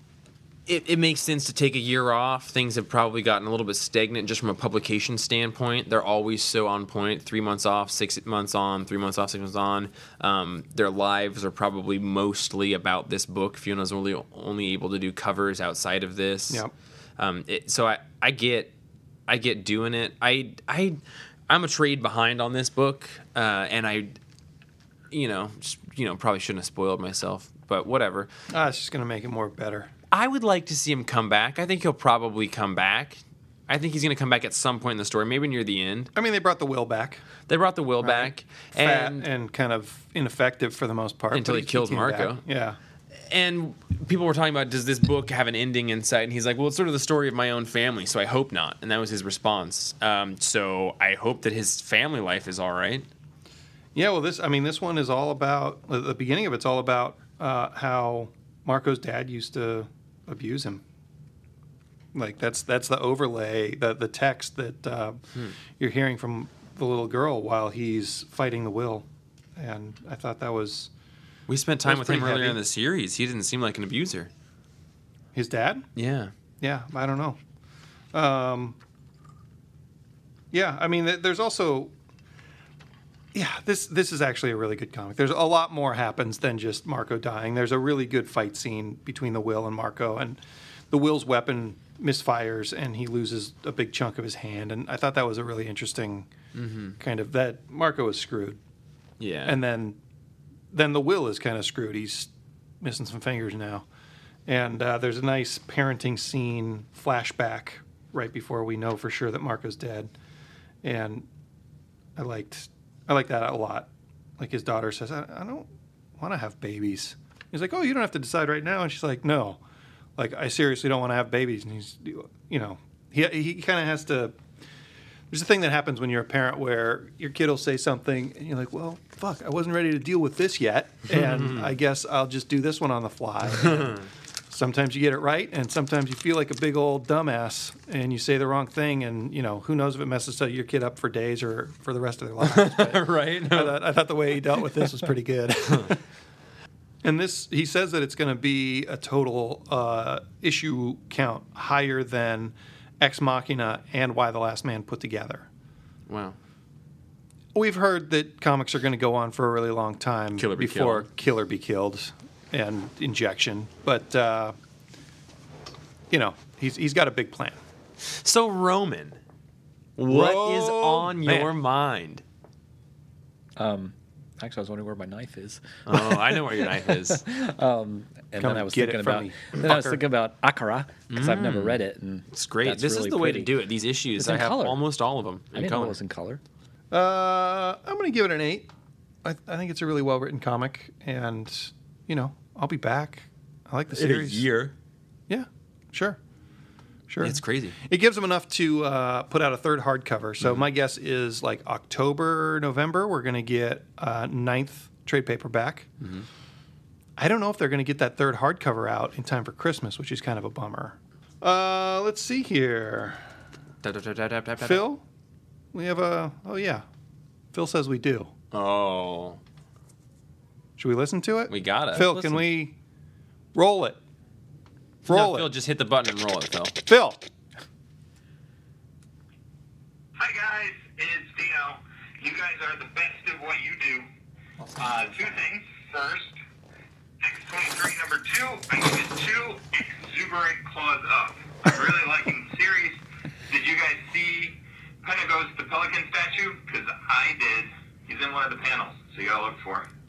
It, it makes sense to take a year off. Things have probably gotten a little bit stagnant just from a publication standpoint. They're always so on point. Three months off, six months on, three months off, six months on. Um, their lives are probably mostly about this book. Fiona's only only able to do covers outside of this. Yep. Um, it, so I, I get I get doing it. I I I'm a trade behind on this book, uh, and I you know s- you know probably shouldn't have spoiled myself, but whatever. Ah, it's just going to make it more better. I would like to see him come back. I think he'll probably come back. I think he's going to come back at some point in the story, maybe near the end. I mean, they brought the will back, They brought the will back, fat and and, kind of ineffective for the most part Until but he kills came Marco. back. Yeah, and people were talking about does this book have an ending in sight? And he's like, well, it's sort of the story of my own family, so I hope not. And that was his response. Um, so I hope that his family life is all right. yeah. Well, this I mean, this one is all about the- the beginning of it's all about uh, how Marco's dad used to abuse him. Like that's that's the overlay, the the text that uh, you're hearing from the little girl while he's fighting the will, and I thought that was We spent time That's with him pretty earlier heavy. in the series. He didn't seem like an abuser. his dad. Yeah. Yeah, I don't know. Um, yeah, I mean, th- there's also, yeah, this this is actually a really good comic. There's a lot more happens than just Marco dying. There's a really good fight scene between the Will and Marco, and the Will's weapon misfires, and he loses a big chunk of his hand. And I thought that was a really interesting kind of that Marco was screwed, Yeah. and then then the Will is kind of screwed. He's missing some fingers now. And uh, there's a nice parenting scene flashback right before we know for sure that Marco's dead. And I liked I liked that a lot. Like his daughter says, I, I don't want to have babies. He's like, Oh, you don't have to decide right now. And she's like, No, like I seriously don't want to have babies. And he's, you know, he he kind of has to. There's a thing that happens when you're a parent where your kid will say something and you're like, Well, fuck, I wasn't ready to deal with this yet, and I guess I'll just do this one on the fly. And Sometimes you get it right, and sometimes you feel like a big old dumbass, and you say the wrong thing, and you know who knows if it messes up your kid up for days or for the rest of their lives. But right. I thought, I thought the way he dealt with this was pretty good. and this, he says that it's going to be a total uh, issue count higher than Ex Machina and Why the Last Man put together. Wow. We've heard that comics are going to go on for a really long time Kill or be before killed. Killer Be Killed and Injection, but uh, you know he's he's got a big plan. So Roman, what is on Roman. your mind? Actually, I was wondering where my knife is. Oh, I know where your knife is. And Come then I was get it thinking from about me, then I was fucker. thinking about Akara because I've never read it. And Mm. It's great. that's this really is the way to pretty. do it. These issues, It's I in have color. almost all of them I in didn't know color. it was in color. Uh, I'm going to give it an eight. I, I think it's a really well written comic, and you know, I'll be back. I like the series. year, Yeah, sure, sure. it's crazy. It gives them enough to uh, put out a third hardcover. So Mm-hmm. my guess is like October, November, we're going to get uh, ninth trade paperback. Mm-hmm. I don't know if they're going to get that third hardcover out in time for Christmas, which is kind of a bummer. Uh, let's see here. Tap, tap, tap, tap, tap, tap, tap. Phil, we have a. Oh yeah, Phil says we do. Oh, Should we listen to it? we got it. Phil, can we roll it? Roll Phil, it. just hit the button and roll it, Phil. Phil. Hi guys, it's Dino. You guys are the best at what you do. Uh, two things. First, X23 number two, I give it two exuberant claws up. I'm really liking the series. Did you guys see Pentagos the Pelican statue? Because I did. He's in one of the panels, so you gotta look for him.